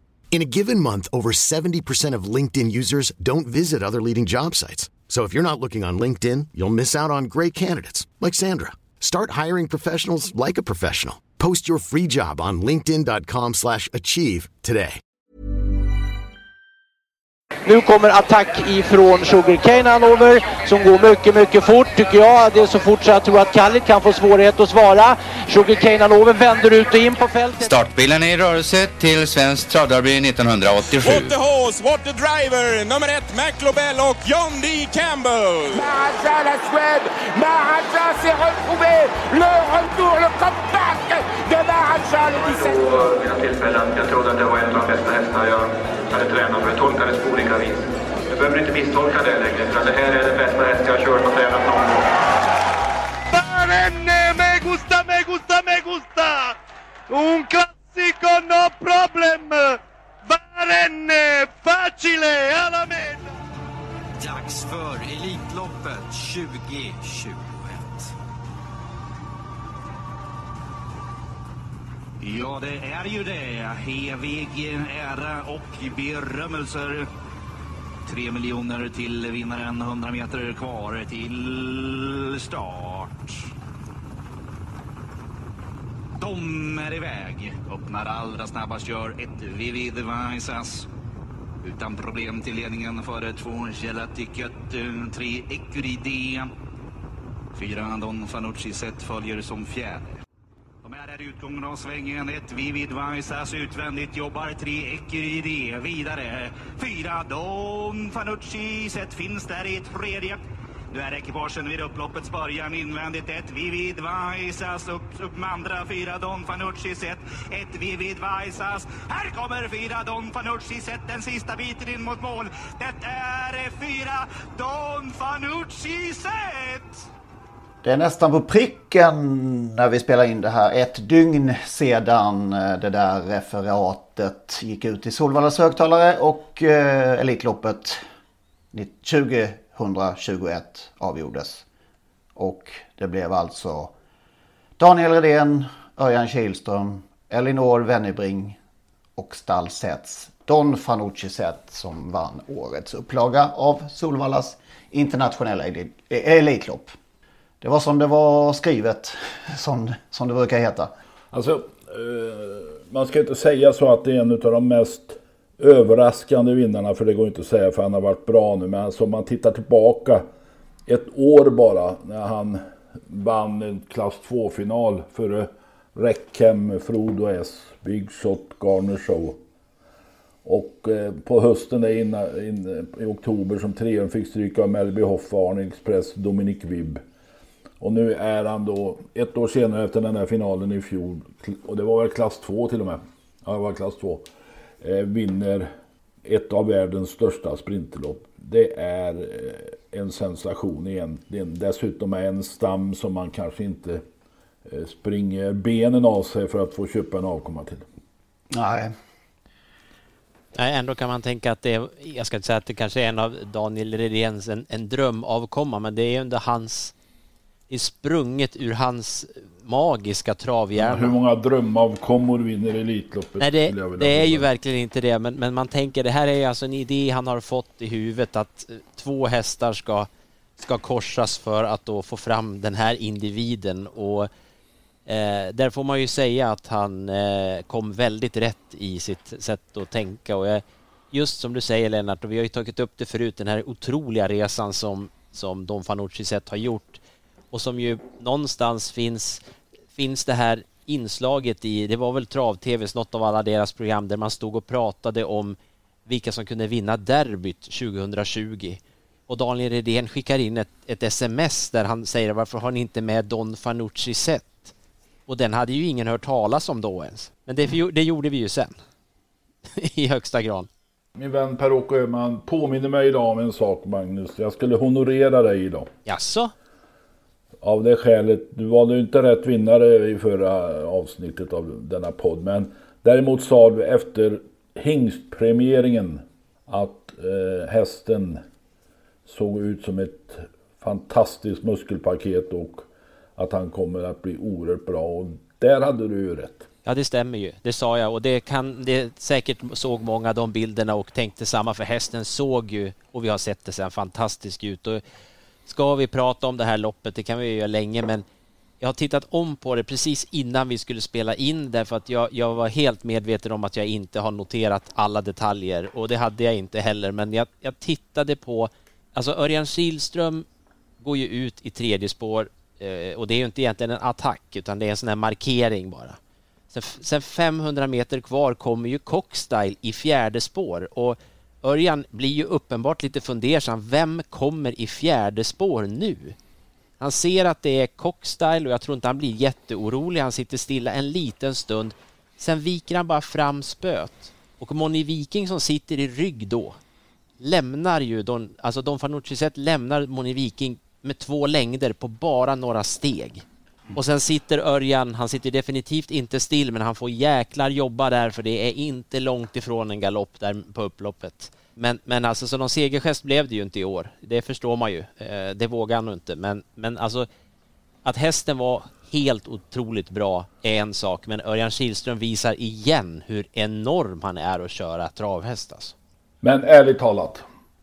In a given month, over 70% of LinkedIn users don't visit other leading job sites. So if you're not looking on LinkedIn, you'll miss out on great candidates like Sandra. Start hiring professionals like a professional. Post your free job on linkedin.com/achieve today. Nu kommer attack ifrån Sugarcane Hanover som går mycket, mycket fort tycker jag. Det är så fort så jag tror att Kallit kan få svårighet att svara. Sugarcane Hanover vänder ut och in på fältet. Startbilen är i rörelse till Svensk travderby 1987. What the horse, what the driver, nummer ett McLobel och John D. Campbell. Maharaja la Suède, Maharaja s'est retrouvé, le retour, le comeback de Maharaja le 17 vid något tillfälle att jag trodde att det var en av de bästa hästar jag hade tränat för. Det tolkades på olika vis. Jag behöver inte misstolka det längre, för det här är den bästa häst jag har kört och tränat någon gång. Barenne, me gusta, me gusta, me gusta! Un classico, no problem! Barenne, facile, alla meno! Dags för Elitloppet 2021. Ja, det är ju det. Evig ära och berömmelser. Tre miljoner till vinnaren, 100 meter kvar till start. De är iväg. Öppnar allra snabbast, gör ett Vivid Vaisas. Utan problem till ledningen före två Gelatiket, eh, tre Ecuride. Fyra Don Fanucci Zet följer som fjärde. Är utgången av svängen. Ett Vivid Vaisas utvändigt jobbar. Tre Ecuride vidare. Fyra Don Fanucci Zet finns där i tredje. Nu är ekipagen vid upploppets början invändigt. Ett Vivid Vaisas upp, upp med andra. Fyra Don Fanucci Zet. Ett Vivid Vaisas. Här kommer fyra Don Fanucci Zet. Den sista biten in mot mål. Det är fyra Don Fanucci Zet. Det är nästan på pricken när vi spelar in det här. Ett dygn sedan eh, det där referatet gick ut i Solvallas högtalare och eh, Elitloppet 2021 avgjordes. Och det blev alltså Daniel Redén, Örjan Kihlström, Elinor Wennebring och Stall Sets Don Fanucci Zet som vann årets upplaga av Solvallas internationella elit- eh, Elitlopp. Det var som det var skrivet, som, som det brukar heta. Alltså, eh, man ska inte säga så att det är en av de mest överraskande vinnarna, för det går inte att säga för han har varit bra nu. Men alltså, om man tittar tillbaka ett år bara när han vann en klass 2-final före Räckhem, Frodo S, Big Shot, Garner Show. Och eh, på hösten där inna, in, i oktober som trean fick stryka av Melby Hoff, Arne Express, Dominic Vibb. Och nu är han då, ett år senare efter den där finalen i fjol, och det var väl klass 2 till och med. Ja, det var klass 2. Eh, vinner ett av världens största sprinterlopp. Det är eh, en sensation egentligen. Dessutom är en stam som man kanske inte eh, springer benen av sig för att få köpa en avkomma till. Nej. Nej, ändå kan man tänka att det är, jag ska inte säga att det kanske är en av Daniel Redéns en, en drömavkomma, men det är under hans, det är sprunget ur hans magiska travhjärna. Hur många drömavkommor vinner Elitloppet? Nej, det, det är ju verkligen inte det, men, men man tänker det här är alltså en idé han har fått i huvudet att eh, två hästar ska, ska korsas för att då få fram den här individen och eh, där får man ju säga att han eh, kom väldigt rätt i sitt sätt att tänka och jag, just som du säger Lennart, och vi har ju tagit upp det förut, den här otroliga resan som, som Don Fanucci sett har gjort och som ju någonstans finns, finns det här inslaget i, det var väl Trav-TVs, något av alla deras program där man stod och pratade om vilka som kunde vinna derbyt 2020. Och Daniel Redén skickar in ett, ett sms där han säger varför har ni inte med Don Fanucci sett? Och den hade ju ingen hört talas om då ens. Men det, det gjorde vi ju sen. I högsta grad. Min vän Per-Åke Öhman påminner mig idag om en sak Magnus. Jag skulle honorera dig idag. Jaså? Av det skälet, du valde ju inte rätt vinnare i förra avsnittet av denna podd. Men däremot sa du efter hingstpremieringen att eh, hästen såg ut som ett fantastiskt muskelpaket och att han kommer att bli oerhört bra. Och där hade du ju rätt. Ja, det stämmer ju. Det sa jag och det kan det säkert såg många de bilderna och tänkte samma för hästen såg ju och vi har sett det sen fantastiskt ut. Och ska vi prata om det här loppet, det kan vi göra länge, men jag har tittat om på det precis innan vi skulle spela in därför att jag, jag var helt medveten om att jag inte har noterat alla detaljer och det hade jag inte heller. Men jag, jag tittade på, alltså Örjan Kihlström går ju ut i tredje spår eh, och det är ju inte egentligen en attack utan det är en sån här markering bara. Sen, sen 500 meter kvar kommer ju Cockstyle i fjärde spår och Örjan blir ju uppenbart lite fundersam. Vem kommer i fjärde spår nu? Han ser att det är Cockstyle och jag tror inte han blir jätteorolig. Han sitter stilla en liten stund. Sen viker han bara fram spöet. Och Moni Viking som sitter i rygg då lämnar ju Don, alltså Don Fanucci sett lämnar Moni Viking med två längder på bara några steg. Och sen sitter Örjan, han sitter definitivt inte still men han får jäklar jobba där för det är inte långt ifrån en galopp där på upploppet. Men, men alltså så någon segergest blev det ju inte i år. Det förstår man ju. Eh, det vågar han nog inte. Men, men alltså att hästen var helt otroligt bra är en sak, men Örjan Kihlström visar igen hur enorm han är att köra travhäst alltså. Men ärligt talat,